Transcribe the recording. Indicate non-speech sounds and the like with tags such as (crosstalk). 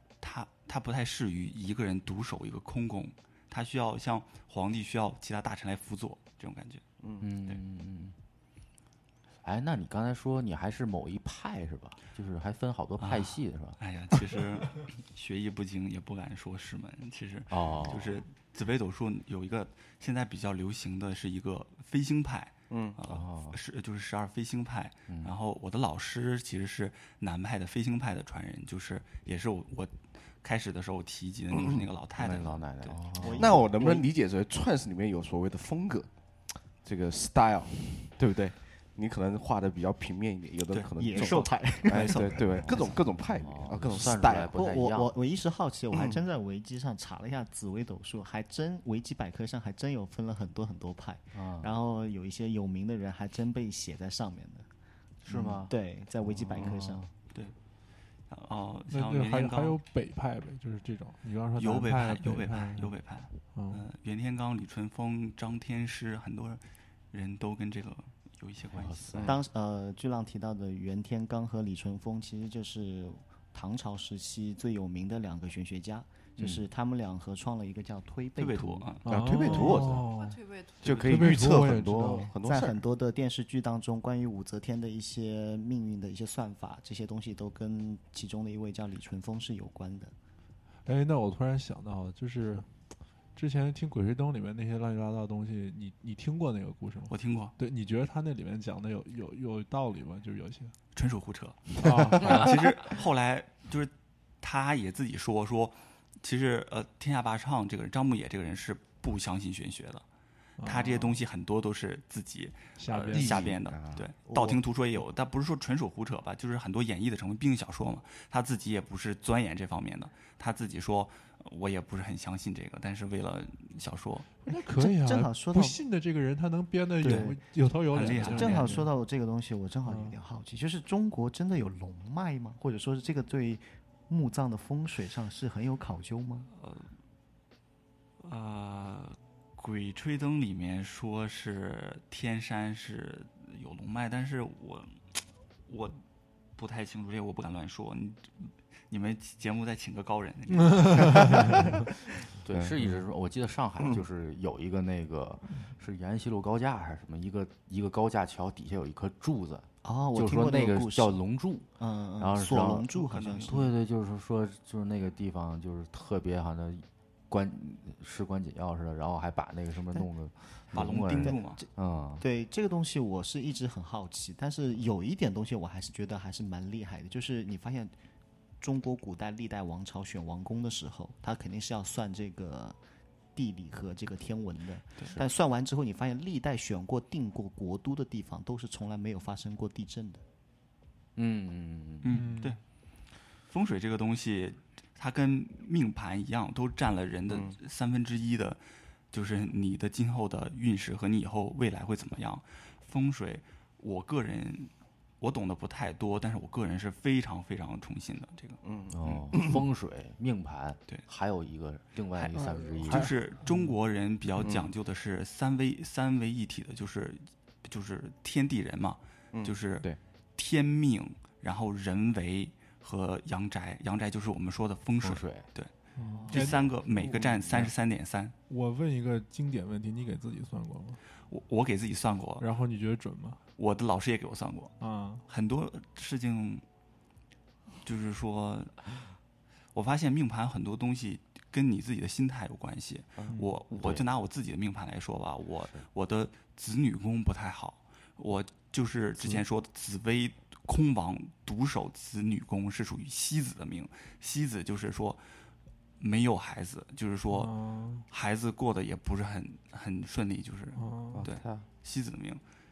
它它不太适于一个人独守一个空宫，它需要像皇帝需要其他大臣来辅佐这种感觉。嗯嗯嗯。哎，那你刚才说你还是某一派是吧？就是还分好多派系是吧？哎呀，其 (laughs) 实学艺不精也不敢说师门，其实哦，就是紫微斗数有一个现在比较流行的是一个飞星派，嗯啊、哦是就是十二飞星派。嗯然后我的老师其实是南派的飞星派的传人，就是也是我我开始的时候我提及的就是那个老太那太，老奶奶对哦那我能不能理解为 trance 里面有所谓的风格，这个 style，对不对？你可能画的比较平面一点，有的对可能野重 (laughs) 兽派，嗯哎，对对对，各种各种派别啊，各种算出来 style，不我太一我样嗯我。我一时好奇，我还真在维基上查了一下紫微斗数，还真维基百科上还真有分了很多很多派，啊然后有一些有名的人还真被写在上面的。是吗？对，在维基百科上，哦，那像就袁还天还有罡，北派呗，就是这种。你刚刚说有南北派、有北北派，有北派，嗯，嗯，袁天罡、李淳风、张天师，很多人都跟这个有一些关哇系。嗯塞当时呃巨浪提到的袁天罡和李淳风，其实就是唐朝时期最有名的两个玄学家，嗯就是他们俩合创了一个叫推背推背图图。啊，啊推背图我知道嗯哦推背图就可以推背预图测我也很多知道很多在事儿很。多的电视剧当中，关于武则天的一些命运的一些算法，这些东西都跟其中的一位叫李淳风是有关的。哎，那我突然想到，就是之前听《鬼吹灯》里面那些乱七八糟的东西，你你听过那个故事吗？我听过，对，你觉得他那里面讲的有有有道理吗？就是有些纯属胡扯。 (laughs) 啊，其实后来就是他也自己说说，其实呃，天下霸唱这个人，张牧野这个人是不相信玄学的，他啊这些东西很多都是自己下呃边哦瞎编的啊，对，我道听途说也有，但不是说纯属胡扯吧，就是很多演绎的成分，毕竟小说嘛，他自己也不是钻研这方面的，他自己说。呃我也不是很相信这个，但是为了小说，那可以啊。正正好说到不信的这个人，他能编的有对有头有很厉脸，啊啊害正好了说到这个东西，我正好有嗯点好奇，就是中国真的有龙脉吗？或者说是这个对墓葬的风水上是很有考究吗？呃，《鬼吹灯》里面说是天山是有龙脉，但是我我不太清楚这个，我不敢乱说。你你们节目再请个高人，对，是一直说，我记得上海就是有一个那个是延安西路高架还是什么，一个一一个高架桥底下有一棵柱子，哦，我就是听说过那个个故事，叫龙柱，嗯，嗯然后是锁让龙柱不好可能像有是，对对，就是说就是那个地方就是特别好像关事关紧要似的，然后还把那个什么对弄得把龙啊盯什住么，嘛。嗯，对这个东西，我是一直很好奇，但是有一点东西我还是觉得还是蛮厉害的，就是你发现中国古代历代王朝选王宫的时候，他肯定是要算这个地理和这个天文的，但算完之后，你发现历代选过定过国都的地方，都是从来没有发生过地震的。嗯嗯嗯嗯，对，风水这个东西，它跟命盘一样，都占了人的三分之一的，就是你的今后的运势和你以后未来会怎么样。风水，我个人我懂得不太多，但是我个人是非常非常崇信的。这个嗯，哦，风水命盘，对还有一个另外一个三分之一，就是中国人比较讲究的是三位、三位一体的，就是就是天地人嘛，就是对天命，然后人为和阳宅，阳宅就是我们说的风水风。水，这呃哎三个每个嗯占三十三点三，我问一个经典问题，你给自己算过吗？我我给自己算过，然后你觉得准吗？我的老师也给我算过，啊，很多事情，就是说，我发现命盘很多东西跟你自己的心态有关系。我我嗯对就拿我自己的命盘来说吧，我是我的子女宫不太好，我就是之前说的紫薇空亡独守子女宫是属于西子的命，西子就是说没有孩子，就是说。哦啊孩子过得也不是很很顺利，就是啊，对西子的命。